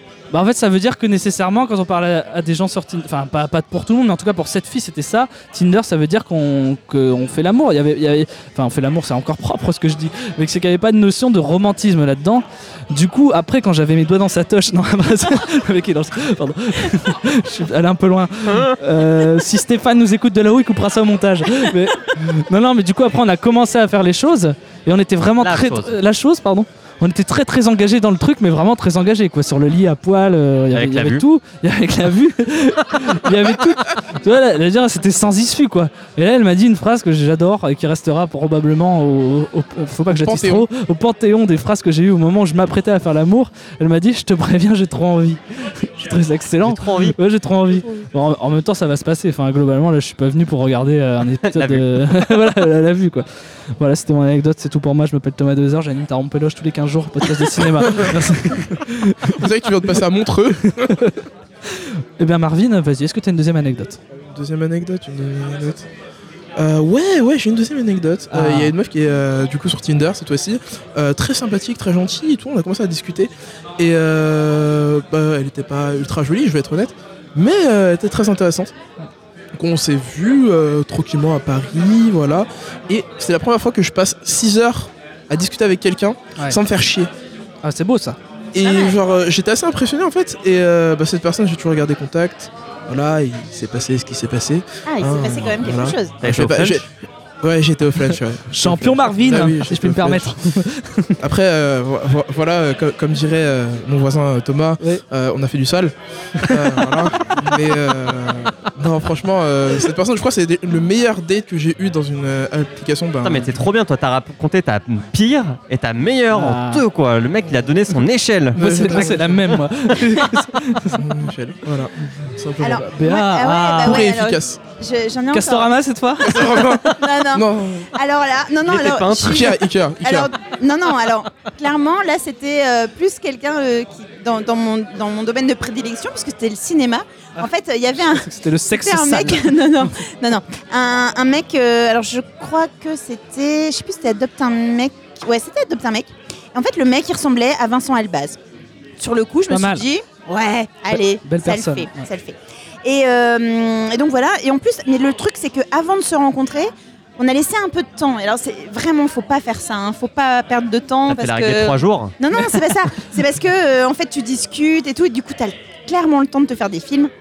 bah, en fait, ça veut dire que nécessairement, quand on parle à, à des gens sur Tinder, enfin, pas, pas pour tout le monde, mais en tout cas pour cette fille, c'était ça. Tinder, ça veut dire qu'on qu'on fait l'amour. Il y avait, il y avait- enfin, on fait l'amour, c'est encore propre ce que je dis, mais c'est qu'il n'y avait pas de notion de romantisme là-dedans. Du coup, après, quand j'avais mes doigts dans sa toche, non, bah, c'est- le mec est dans le- pardon, je suis allé un peu loin. Euh, si Stéphane nous écoute de là-haut, il coupera ça au montage. Mais- non, non, mais du coup, après, on a commencé à faire les choses et on était vraiment La très. chose. euh, La chose, pardon. On était très très engagés dans le truc, mais vraiment très engagés quoi. Sur le lit à poil, euh, il y avait, Avec il y la avait vue. tout, il y avait que la vue, il y avait tout. Tu vois, là, là, dire, c'était sans issue quoi. Et là, elle m'a dit une phrase que j'adore et qui restera probablement au. au- au- faut pas que j'attisse Panthéon. trop. Au panthéon des phrases que j'ai eues au moment où je m'apprêtais à faire l'amour. Elle m'a dit Je te préviens, j'ai trop envie. je trouve ça excellent. J'ai trop envie. Ouais, j'ai trop envie. Bon, en, en même temps, ça va se passer. Enfin, globalement, là, je suis pas venu pour regarder euh, un épisode La vue. de. voilà, la, la vue, quoi. Voilà, c'était mon anecdote. C'est tout pour moi. Je m'appelle Thomas Dezer. J'anime Taron Peloche tous les 15 jours, podcast de cinéma. Merci. Vous savez que tu viens de passer à Montreux. Eh bien, Marvin, vas-y, est-ce que t'as une deuxième anecdote Une Deuxième anecdote, une deuxième anecdote. Euh, ouais, ouais, j'ai une deuxième anecdote. Euh, Il y a une meuf qui est euh, du coup sur Tinder cette fois-ci, Euh, très sympathique, très gentille et tout. On a commencé à discuter et euh, bah, elle était pas ultra jolie, je vais être honnête, mais euh, elle était très intéressante. Donc on s'est vu euh, tranquillement à Paris, voilà. Et c'est la première fois que je passe 6 heures à discuter avec quelqu'un Ouais. sans me faire chier. Ah, c'est beau ça. Et Ah ouais. genre, euh, j'étais assez impressionné en fait. Et euh, bah, cette personne, j'ai toujours gardé contact. Voilà, il s'est passé ce qui s'est passé. Ah, il s'est Ah, passé quand même quelque voilà. chose. T'as été Je au sais pas, French j'ai- Ouais, j'étais au French, ouais. Champion Marvin, Ah oui, si je peux j'étais me au permettre. Après, euh, vo- vo- voilà, euh, co- comme dirait euh, mon voisin euh, Thomas, Ouais. euh, on a fait du sale. Euh, voilà. Mais euh, non, franchement, euh, cette personne, je crois, que c'est des- le meilleur date que j'ai eu dans une euh, application. Ben, Putain, mais t'es trop bien, toi, t'as raconté ta pire et ta meilleure Ah. en deux, quoi. Le mec, il a donné son échelle. Moi, c'est moi, c'est la même, moi. Michel, voilà. Simplement. Alors, Béa, moi- ah ouais, ah. bah Court ouais, et Ah alors, efficace. je- J'en ai encore. Castorama cette fois Non, non. Non, Alors là, non, non, ah, Il était alors. peintre. je suis- Ikea, Ikea, Ikea. Alors, non, non, alors, clairement, là, c'était euh, plus quelqu'un euh, qui, dans, dans mon, dans mon domaine de prédilection, parce que c'était le cinéma. En fait, il y avait un, C'était le sexe c'était un sale. mec, non, non, non, non, un, un mec, euh, alors je crois que c'était, je sais plus, c'était Adopte un mec, ouais, c'était Adopte un mec. Et en fait, le mec, il ressemblait à Vincent Albaz. Sur le coup, je Pas me suis mal. dit, ouais, allez, belle ça personne, le fait, ouais. ça le fait. Et, euh, et donc voilà, et en plus, mais le truc, c'est que avant de se rencontrer, on a laissé un peu de temps. Et alors, c'est vraiment, faut pas faire ça. Hein. Faut pas perdre de Ah, temps T'as fait parce la que règle trois jours. non, non, c'est pas ça. C'est parce que, euh, en fait, tu discutes et tout, et du coup, t'as clairement le temps de te faire des films.